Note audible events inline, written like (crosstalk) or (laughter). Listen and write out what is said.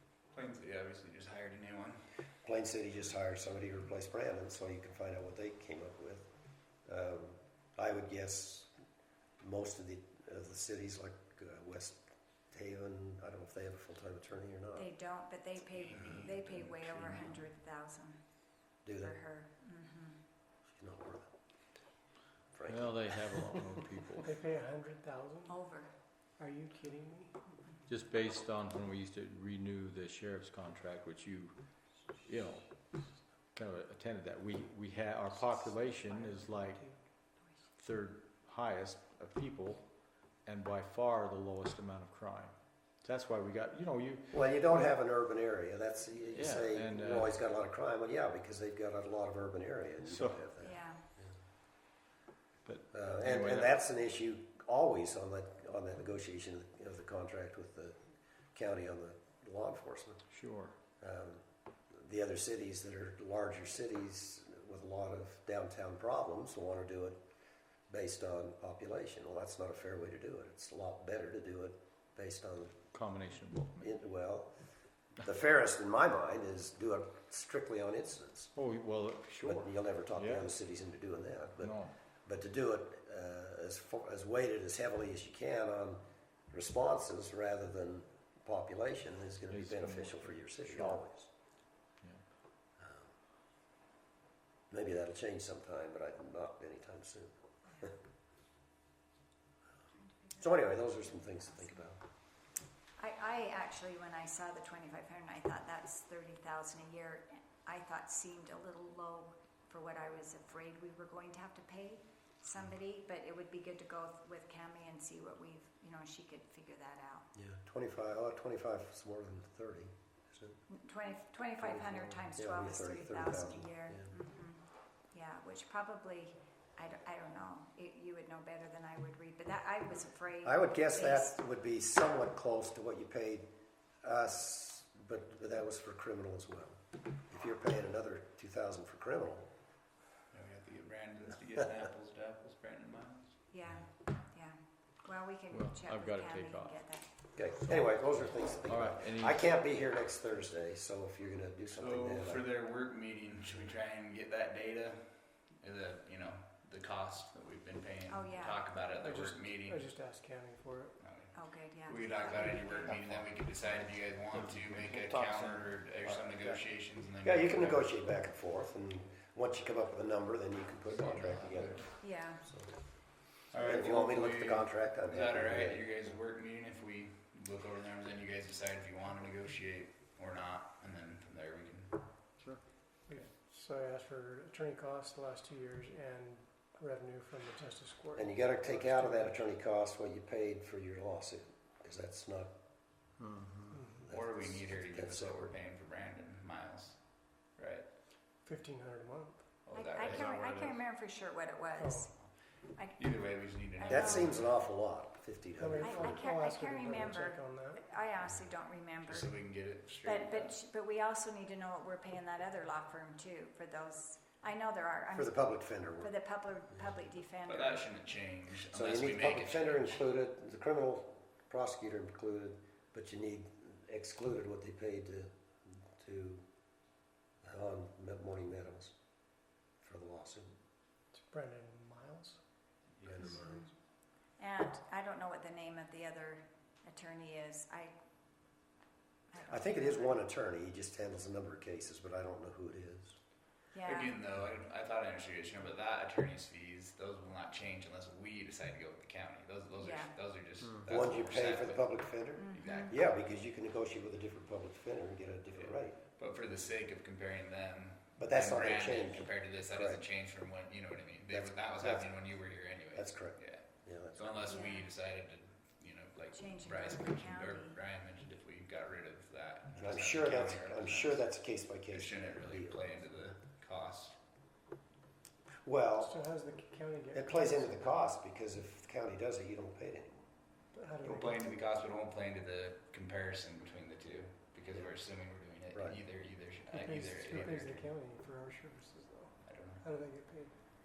Plain City just hired somebody to replace Brandon, so you can find out what they came up with. Um, I would guess most of the, of the cities like uh, West Haven, I don't know if they have a full-time attorney or not, They don't, but they pay, they pay way over a hundred thousand do for they? her. Mhm. She's not worth it. Frankly. Well, they have a lot more people, They pay a hundred thousand? Over. Are you kidding me? just based on when we used to renew the sheriff's contract, which you, you know, kind of attended that. We, we had, our population is like third highest of people and by far the lowest amount of crime. That's why we got, you know, you, Well, you don't have an urban area. That's you you Yeah, say and, you uh, always got a lot of crime. Well, yeah, because they've got a lot of urban area. And you (laughs) So- don't have that. Yeah, but Uh, and, Anyway, and that- that's an issue always on that on that negotiation of the contract with the county on the law enforcement. sure. Um, the other cities that are larger cities with a lot of downtown problems want to do it based on population. Well, that's not a fair way to do it. It's a lot better to do it based on Combination of both. It, well, the fairest in my mind is do it strictly on incidents. Oh, well, sure. But you'll never talk the Yeah. other cities into doing that. But, No, but to do it uh, as, fo- as weighted as heavily as you can on responses rather than population is going to be It's gonna beneficial work. for your city Sure. always. Um, Maybe that'll change sometime, but I not anytime soon. (laughs) so anyway, those are some things to think about. I, I actually, when I saw the twenty-five hundred, I thought that's thirty thousand a year. I thought seemed a little low for what I was afraid we were going to have to pay somebody, but it would be good to go with Cammy and see what we've, you know, she could figure that out. Yeah, 25, oh, 25 is more than 30, isn't it? Twenty, twenty-five hundred times Yeah, twelve it'd is be 30, thirty thousand a 30,000, year. Mhm. Yeah, which probably, I don't, I don't know, It- you would know better than I would read, but that, I was afraid. I would guess based- that would be somewhat close to what you paid us, but that was for criminal as well. If you're paying another 2,000 for criminal, Now we have to get Brandon to (laughs) get an apples to apples, Brandon Miles. Yeah, yeah. Well, we can Well, check I've with gotta Tammy take and off. get that. okay, anyway, those are things to think All right, about. any- I can't be here next Thursday, so if you're gonna do So something then, uh, I- for their work meeting, should we try and get that data? Uh, The, you know, the cost that we've been paying. Oh, yeah. Talk about it at I the just- work meeting. I just asked county for it. Okay. Oh, good, yeah. We can talk about it at your work meeting, then we can decide if you guys want to make a counter or, or some negotiations and then. yeah, you can we negotiate back and forth, and once you come up with a number, then you can put a contract together. Yeah, So, All right, If you want me to look at the hopefully- contract, I'm happy Is that to all do right that. at your guys' work meeting? If we look over the numbers, then you guys decide if you want to negotiate or not, and then from there we can. So I asked for attorney costs the last two years and revenue from the justice court. And you gotta take out of that attorney cost what you paid for your lawsuit, because that's not. Or Mm-hmm. we need her to give that's us what separate. we're paying for Brandon Miles, right? Fifteen hundred a month. Oh, I, that I is can't, re- I not what it can't is. remember for sure what it was. I, Either way, we just need to know. That seems an awful lot, fifteen I hundred. mean, I for- can't- I'll I ask her can't to double remember. Check on that. I honestly don't remember. Just so we can get it straight. But, but, sh- but we also need to know what we're paying that other law firm too, for those, I know there are, I'm, For the public defender for work. the public, public But defender. that shouldn't change So you unless we need public make it defender change. included, the criminal prosecutor included, but you need excluded what they paid to, to, on Me- Morning Meadows for the lawsuit. It's Brendan Miles. Brandon Murray. And I don't know what the name of the other attorney is, I. I don't think it is one attorney, he just handles a number of cases, but I don't know who it is. Yeah, Again, though, I, I thought I understood you, but that attorney's fees, those will not change unless we decide to go with the county. Those, those Yeah. are, those are just. The that's one what you we're pay set for the with. public defender? Mm-hmm. Exactly. Yeah, because you can negotiate with a different public defender and get a different Yeah. rate. But for the sake of comparing them. But that's and not gonna Brandon change. Compared to this, that Correct. doesn't change from when, you know what I mean? That, That's- that was that's- happening when you were here anyway. That's correct. Yeah. Yeah, that's So unless we Yeah. decided to, you know, like Change it Bryce to mentioned, or county. Brian mentioned, if we got rid of that. And I'm just sure have the that's, county I'm represent sure us, that's a case by It case. shouldn't really play into the cost. Well, So how's the county it get? plays into the cost because if the county does it, you don't pay it anymore. How do they It'll play get? into the cost, but it won't play into the comparison between the two, because we're assuming we're doing it Right. either, either, sh- Who uh, pays, either, who pays either. the county for our services though? I don't know. How do they get paid?